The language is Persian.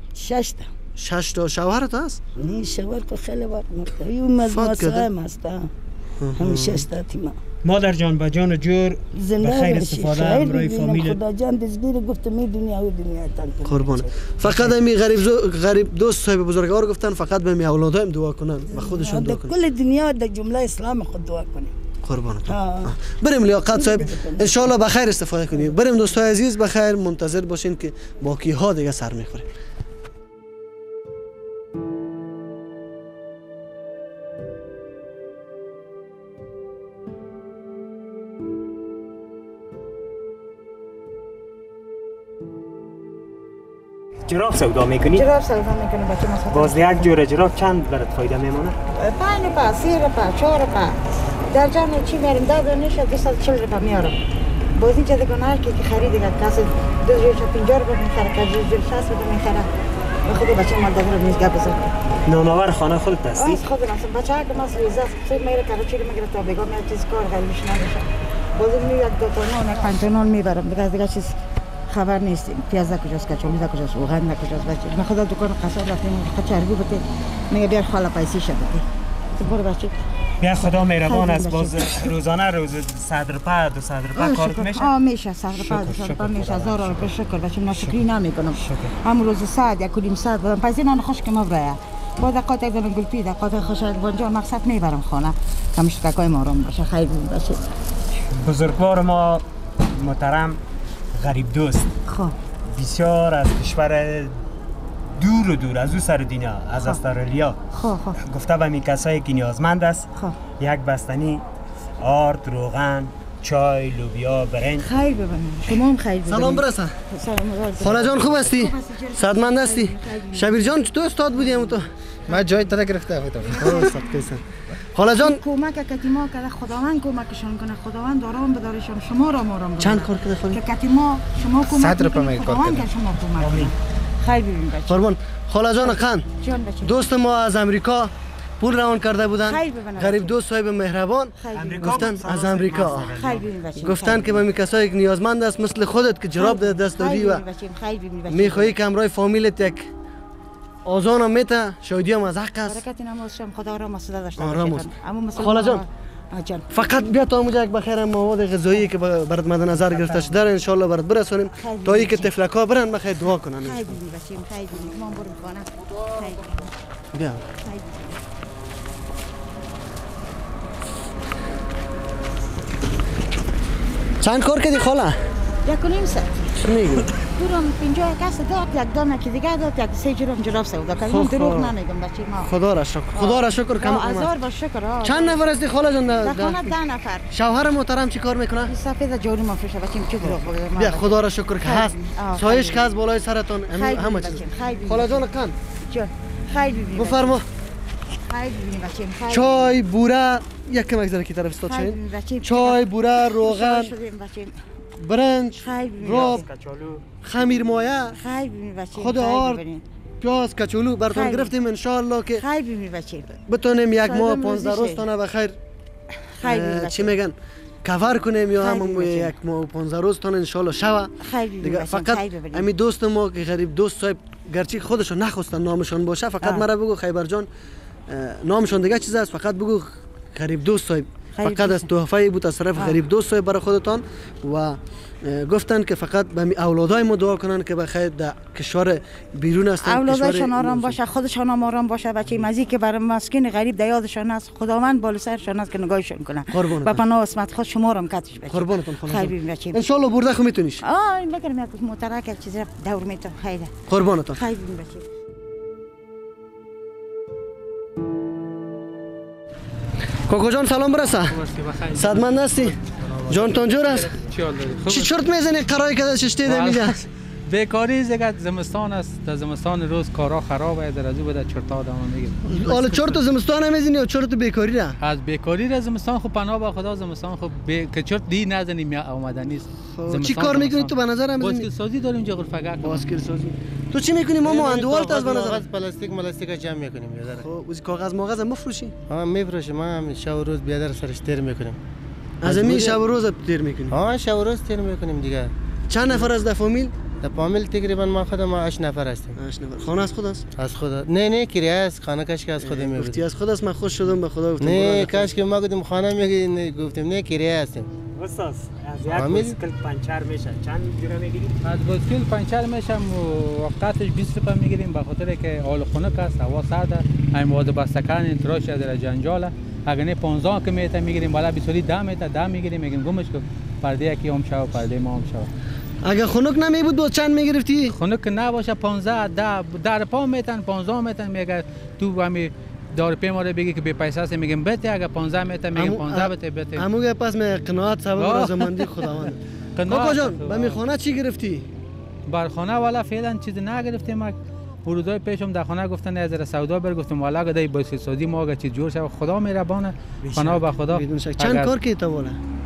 شش تا. شش تا شوهرت هست؟ نه شوار کو خیلی وقت مرده کرده؟ ماسه هم هست شش تا تیما مادر جان با جان و جور استفاده خیر همراه ببینم فامیل. خدا جان دستگیری گفتم می دنیا و دنیا تان کنم. قربانت فقط همین غریب زو... غریب دوست صاحب بزرگوار گفتن فقط به می اولادایم دعا کنن به خودشون دعا کنن. کل دنیا در جمله اسلام خود دعا کنیم. قربانت ها. بریم لیاقت صاحب. ان به خیر استفاده کنیم. بریم دوستای عزیز بخیر. منتظر باشین که باقی ها دیگه سر می‌خوره جراب سودا می‌کنی؟ جراب سودا می‌کنه بچه مثلا باز یک جور جراب چند برات فایده میمونه؟ پنج روپا سی روپا چهار روپا در جان چی میاریم ده دانش دوست از چل روپا میارم باز اینجا دیگه نه که خرید دیگه کس دو جور پنجاه روپا می‌خره که دو جور شست روپا می‌خره به خود بچه ما دادر نیز گپ بزن. نانآور خانه خودت هستی؟ از خود نستم بچه ها که ما سویزه است سوی میره کارچی رو می‌گیره تا بگاه میاد چیز کار غریبش نمیشه. باز می یک دو تا نان یک پنج تا نان می‌برم. دیگه از دیگه چیز خبر نیستیم. پیازه کجاست کچولی کجاست روغن کجاست بچه ما خدا دکان قصاب رفتیم چربی بده میگه بیار خاله پیسی شد بده تو برو بچه. بیا خدا مهربان است باز روزانه روز صد روپه دو صد روپه کارت میشه؟ آه میشه. صد روپه شکر، دو صد شکر روپه میشه. خدا. هزار روپه شکر. بچه ناشکری نمی‌کنم. همون روز صد یک کلیم صد بدم. پس این خوش که ما برای. با دقات یک دونه گلپی دقات خوش بانجا مقصد می‌برم خانه. کمش ککای ما آرام باشه. خیلی باشه بزرگوار ما محترم. غریب دوست. خب. بسیار از کشور دور و دور از او سر دنیا از استرالیا. خب خب. گفته به می کسایی که نیازمند است. خب. یک بستنی آرد روغن چای لوبیا برنج. خیلی ببینیم شما هم خیلی ببینیم سلام برسه. خاله جان خوب هستی؟ صدمند هستی شبیر جان تو استاد بودی؟ همون تو من جای تره گرفته بودم خاله جان کمک کتیما کرده خداوند کمکشان کنه خداوند آرام بدارشان شما را آرام بداره. چند کار کرده خاله که کتیما شما کمک صد روپه می‌کنید، من کار. که شما کمک کنه خیلی ببین بچه قربان خاله جان قند جان بچه دوست ما از امریکا پول روان کرده بودن. غریب دوست صاحب مهربان. خیلی گفتن از امریکا. خیلی ببین بچه گفتن که به می کسایی که نیازمند است مثل خودت که جراب دست دادی و خیلی ببین بچه می‌خواهی که همراه فامیلت یک آزان هم میته شادی هم از حق است. برکت نماز شم خدا را مسئله داشته آرام است. مسئله خاله جان. فقط بیا تا اونجا یک بخیر مواد غذایی که برات مد نظر گرفته شده رو انشالله برات برسونیم تا ای که تفلک ها برن بخیر دعا کنن خیلی بچه خیلی ما برو خانه بیا. چند کار کردی خاله یک و نیم ساعت دورم اینجا کس داد یک دانه که دیگه داد یک سه جرم جراب سودا کردیم خب، دروغ. نمیگم بچه ما خدا را شکر خدا را شکر کم کم هزار با شکر آه. چند نفر هستی خاله جان در خانه ده نفر شوهر محترم چی کار می‌کنه این سفید جوری مفروشه بچه چه دروغ بگم بیا خدا را شکر که. هست سایش. که از بالای سرتان همه- چیز خاله. جان کن جان خیلی ببین بفرما چای بوره یک کمک زره کی طرف استاد. چای بوره روغن برنج راب. خمیر مایه خود آرد. پیاز کچولو براتون خیلی. گرفتیم انشالله که خیلی بچه بتونیم یک ماه سالم 15 روزی روز. تانه بخیر چی. میگن کور کنیم یا هم. یک ماه و 15 روز تانه انشالله شوه دیگه. فقط. امی دوست ما که غریب دوست صاحب گرچه خودشون نخواستن نامشون باشه فقط. مرا بگو خیبر جان نامشون دیگه چیز است فقط بگو غریب دوست صاحب فقط از. تحفه بود از طرف. غریب دوست برای خودتان و گفتن که فقط به اولادای ما دعا کنن که بخیر در کشور بیرون هستن اولادشان کشور آرام باشه خودشان هم آرام باشه. بچه مزی که برای مسکین غریب در یادشان است خداوند بالا سرشان است که نگاهشان کنه. و پناه اسمت خود شما رو هم کتش بچه قربانتون خاله خیلی جان. ببین بچه انشالله برده خو میتونیش. این بگرم یک موترک یک چیزی دور میتون خیلی. قربانتون. ببین بچه کوکو جان سلام برسه. صدمند هستی جان تانجور است؟ چی چرت می‌زنی؟ قرای کده چشتی ده میگه بیکاری زگت زمستان است. در زمستان روز کارا خراب است. در از او بده چرتا آدم میگه حالا چرت زمستان نمی‌زنی یا چرت بیکاری را؟ از بیکاری را زمستان خب پناه با خدا زمستان خب بی... که چرت دی نزنی می آمدن نیست. خب، چی کار می‌کنی تو؟ به نظر هم باسکت سازی داریم اینجا غرفگه باسکت سازی تو چی می‌کنی؟ ماما اندوالت از به نظر پلاستیک ملاستیک جمع می‌کنیم بیادر. خب از کاغذ ماغذ مفروشی ها میفروشیم ما هم شب و روز بیادر سرش تیر می‌کنیم از می شب و روز تیر می‌کنی. ها شب و روز تیر می‌کنیم دیگه. چند نفر از فامیل در فامیل تقریبا ما خودم ما 8 نفر هستیم. 8 نفر. خانه از خود است از خود نه نه کرایه است خانه کش که از خود گفتی میبودیم از خود است من خوش شدم به خدا گفتم نه. کاش که ما گفتیم خانه میگی نه، گفتیم نه کرایه هستیم. استاد از یک؟ بسکل پنچر میشه. چند جوره می‌گیری از باسکل پنچر میشم و وقتش 20 روپه می‌گیریم به خاطر که حال خنک است هوا سرد است این واد بستکان انتراش در جنجال اگر نه 15 که میته می‌گیریم بالا 20 ده میته ده می‌گیریم میگیم گمش که پرده یکی هم شو پرده ما هم شو اگه خنک نمی بود چند می‌گرفتی؟ خنک نباشه 15 ده در پا میتن 15 میتن. میگه تو همین دار پی ما رو بگی که بی پیسه است میگیم بده. اگه 15 میتن میگیم 15 بده بده. امو پس می قناعت سبب آه. رضامندی خداوند. کاکا جان. به می خانه چی گرفتی؟ بر خانه والا فعلا چیز نگرفتیم. روزای پیشم در خانه گفتن از را سودا بر گفتم والا گدای با سازی ما اگه چیز جور شد خدا مهربانه خانه به خدا. چند کار کی تا والا؟